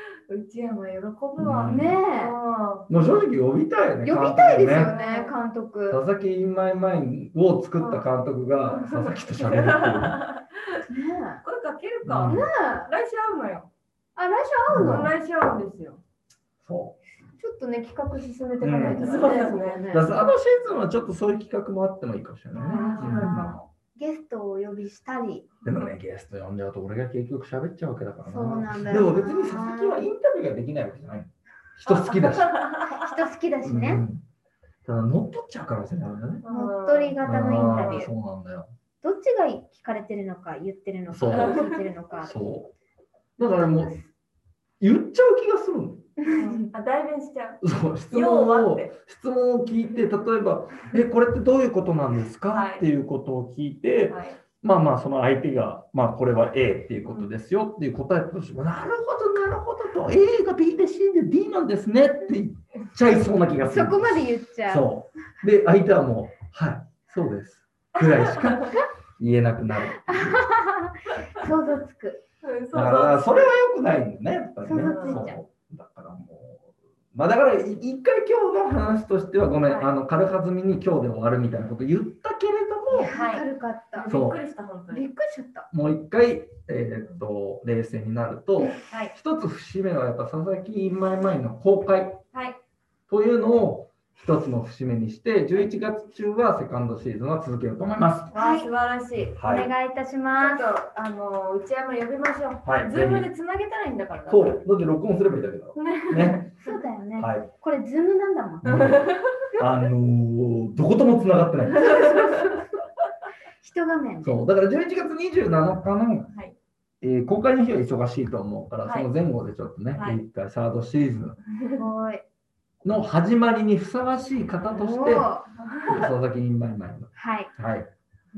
内山喜ぶわ。ねもう正直呼びたいよえね。呼びたいですよねね監督佐々木インマイマインを作った監督が佐々木と喋るっていう。ねえ声かけるかう。んねえ来週会うのよ。あ来週会うの、うん来週会うんですよ。そちょっとね企画進めていかないとうんそうですねう。だからあのシーズンはちょっとそういう企画もあってもいいかもしれないね。ゲストをお呼びしたりでもね、ゲスト呼んじゃうと俺が結局喋っちゃうわけだからそうな。なんだでよもな別に佐々木はインタビューができないわけじゃない。人好きだし。人好きだしうんね、ただ乗っ取っちゃう可能性もあるんだね。乗っ取りあ型のインタビューーそうなんだよ。どっちが聞かれてるのか言ってるのかそう聞いてるのかそう。だからもう、言っちゃう気がするの。うんあ、代弁しちゃう。そう質要問はっをて質問を聞いて例えば「えこれってどういうことなんですかはいっていうことを聞いて、はい。まあまあその相手が「まあこれは A っていうことですよ」っていう答えとしても「なるほどなるほど」と「A が B で C で D なんですね」って言っちゃいそうな気がすそる。こまで言っちゃうそうで相手はもう「はいそうです」ぐらいしか言えなくなる。想像つくうんそうだかそうらそれは良くないんだね、やっぱりね。そうそうついちゃうそうだからもう、まあだからい一回今日の話としては、ごめん、はいあの軽はずみに今日で終わるみたいなこと言ったけれども、はい軽かったそうびっくりした、本当びに。っくりしちゃったもう一回、えーっと冷静になると、はい。一つ節目はやっぱ佐々木インマイマインの公開はい。というのを一つの節目にして、11月中はセカンドシーズンは続けようと思います。わあ素晴らしい。ちはい。お願いいたしょまっすと、あの、内山呼びましょう。はい、ズームぜでつなげたらいいんだからひな。そう、だって録音すればいいだけだろ。ね。そうだよね、はい。これズームなんだもんあのーどこともつながってない。一画面そうだから11月27日の、はいえー公開の日は忙しいと思うから、はいその前後でちょっとね、はい一回サードシーズンすごいの始まりにふさわしい方として、お佐ー々木インバイマイの。はいはい。